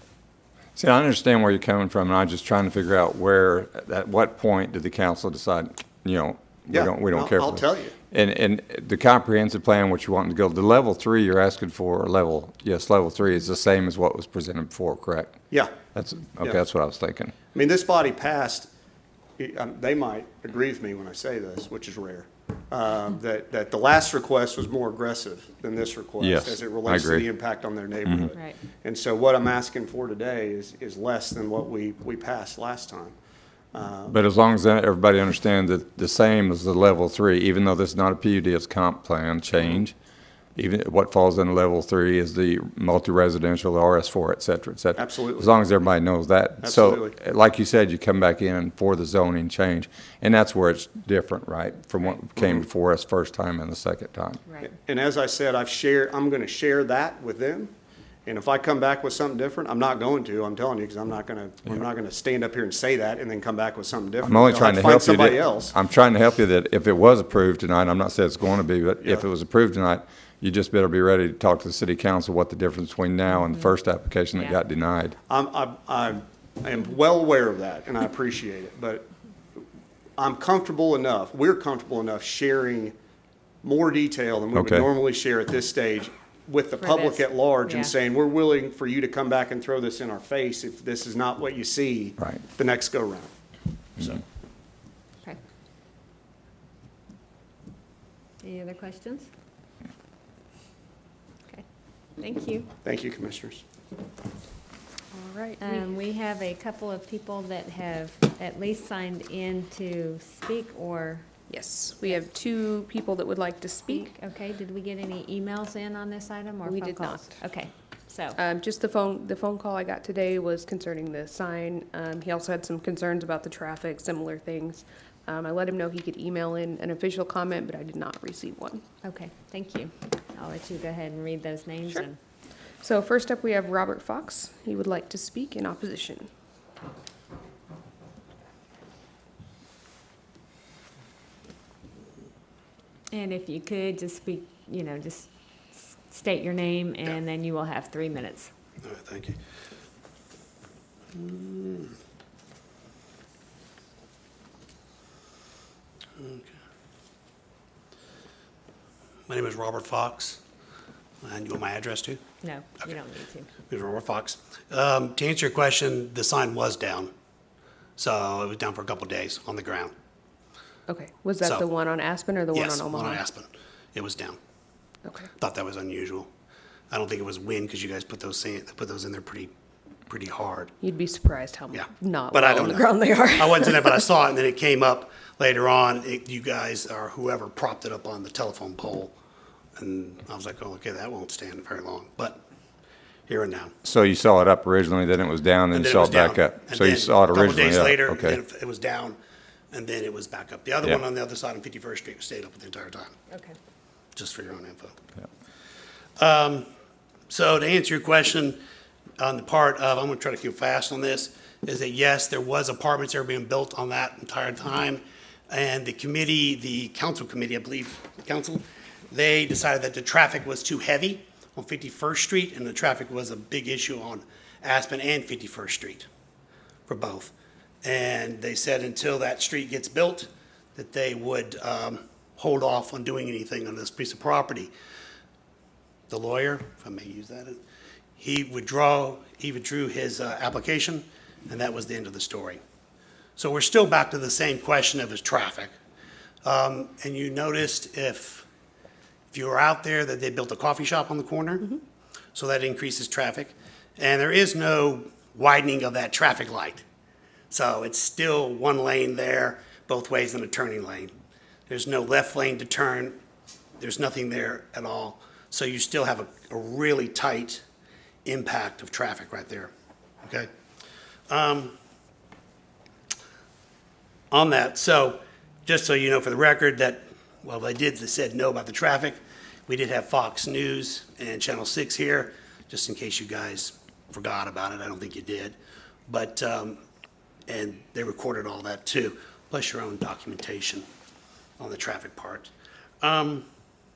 See, I understand where you're coming from, and I'm just trying to figure out where, at what point did the council decide, you know, we Yeah, don't, we don't I'll- care for I'll this? tell you. And, and the comprehensive plan, what you want to go, the level three you're asking for, or level, yes, level three is the same as what was presented before, correct? Yeah, That's, Yeah. okay, that's what I was thinking. I mean, this body passed, it- um, they might agree with me when I say this, which is rare, uh, Hmm. that, that the last request was more aggressive than this request. Yes, As it I relates to agree. Mm-hmm. the impact on their neighborhood. Right. And so what I'm asking for today is, is less than what we, we passed last time. But as long as everybody understands that the same as the level three, even though this is not a PUD, it's comp plan change, even what falls in level three is the multi-residential, the RS four, et cetera, et cetera. Absolutely. As long as everybody knows that. Absolutely. So, like you said, you come back in for the zoning change, and that's where it's different, right? From what came before us first time and the second time. Right. And as I said, I've shared, I'm going to share that with them. And if I come back with something different, I'm not going to, I'm telling you, because I'm not going to, I'm not going to stand up here and say that and then come back with something different. I'm only They'll trying have to find help you. Somebody that- else. I'm trying to help you that if it was approved tonight, I'm not saying it's going to be, but if Yeah. it was approved tonight, you just better be ready to talk to the city council what the difference between now Mm-hmm. and the first application that Yeah. got denied. I'm, I'm- I'm, I am well aware of that and I appreciate it, but I'm comfortable enough, we're comfortable enough sharing more detail than we would Okay. normally share at this stage with the For public this, at large yeah. and saying, we're willing for you to come back and throw this in our face if this is not what you see Right. Mm-hmm. the next go round. So. Okay. Any other questions? Okay, thank you. Thank you, Commissioners. All right. Um, we have a couple of people that have at least signed in to speak or Yes, we have two people that would like to speak. speak. Okay, did we get any emails in on this item or We phone did calls? Okay, so, Um, just the phone, the phone call I got today was concerning the sign. Um, he also had some concerns about the traffic, similar things. Um, I let him know he could email in an official comment, but I did not receive one. okay, thank you. I'll let you go ahead and read those names Sure. and. So first up, we have Robert Fox. He would like to speak in opposition. And if you could, just speak, you know, just s- state your name, and then you will have three minutes. All right, thank you. Mm. Okay. My name is Robert Fox, and you want my address too? No, you don't need to. Mr. Robert Fox. Um, To answer your question, the sign was down. So it was down for a couple of days on the ground. Okay, was that So- the one on Aspen or the one on Yes, Omaha? one on Aspen. It was down. Okay, Thought that was unusual. I don't think it was wind because you guys put those, sand- put those in there pretty, pretty hard. you'd be surprised how Yeah. not But I well don't on the know. ground they are. I wasn't in it, but I saw it, and then it came up later on. It, you guys or whoever propped it up on the telephone pole, and I was like, "Oh, okay, that won't stand very long." But here and now, So you saw it up originally, then it was down, then and you then saw was it back down. up. And So you then saw it a couple originally days up, later, okay. it, it was down, and then it was back up. The other Yeah. one on the other side on 51st Street stayed up the entire time Okay. just for your own info. Um, So to answer your question, on the part of, I'm gonna try to keep fast on this, is that yes, there was apartments that were being built on that entire time. And the committee, the council committee, I believe, council, they decided that the traffic was too heavy on 51st Street, and the traffic was a big issue on Aspen and 51st Street for both. And they said until that street gets built, that they would um, hold off on doing anything on this piece of property. The lawyer, if I may use that, he withdraw, he withdrew his uh, application, and that was the end of the story. So we're still back to the same question of his traffic. Um, And you noticed if, if you were out there, that they built a coffee shop on the corner? so that increases traffic. And there is no widening of that traffic light. So it's still one lane there, both ways in a turning lane. There's no left lane to turn, there's nothing there at all. So you still have a, a really tight impact of traffic right there, okay? Um, On that, so, just so you know for the record, that, well, they did, they said no about the traffic. We did have Fox News and Channel 6 here, just in case you guys forgot about it, I don't think you did. But, um, and they recorded all that too, plus your own documentation on the traffic part. Um,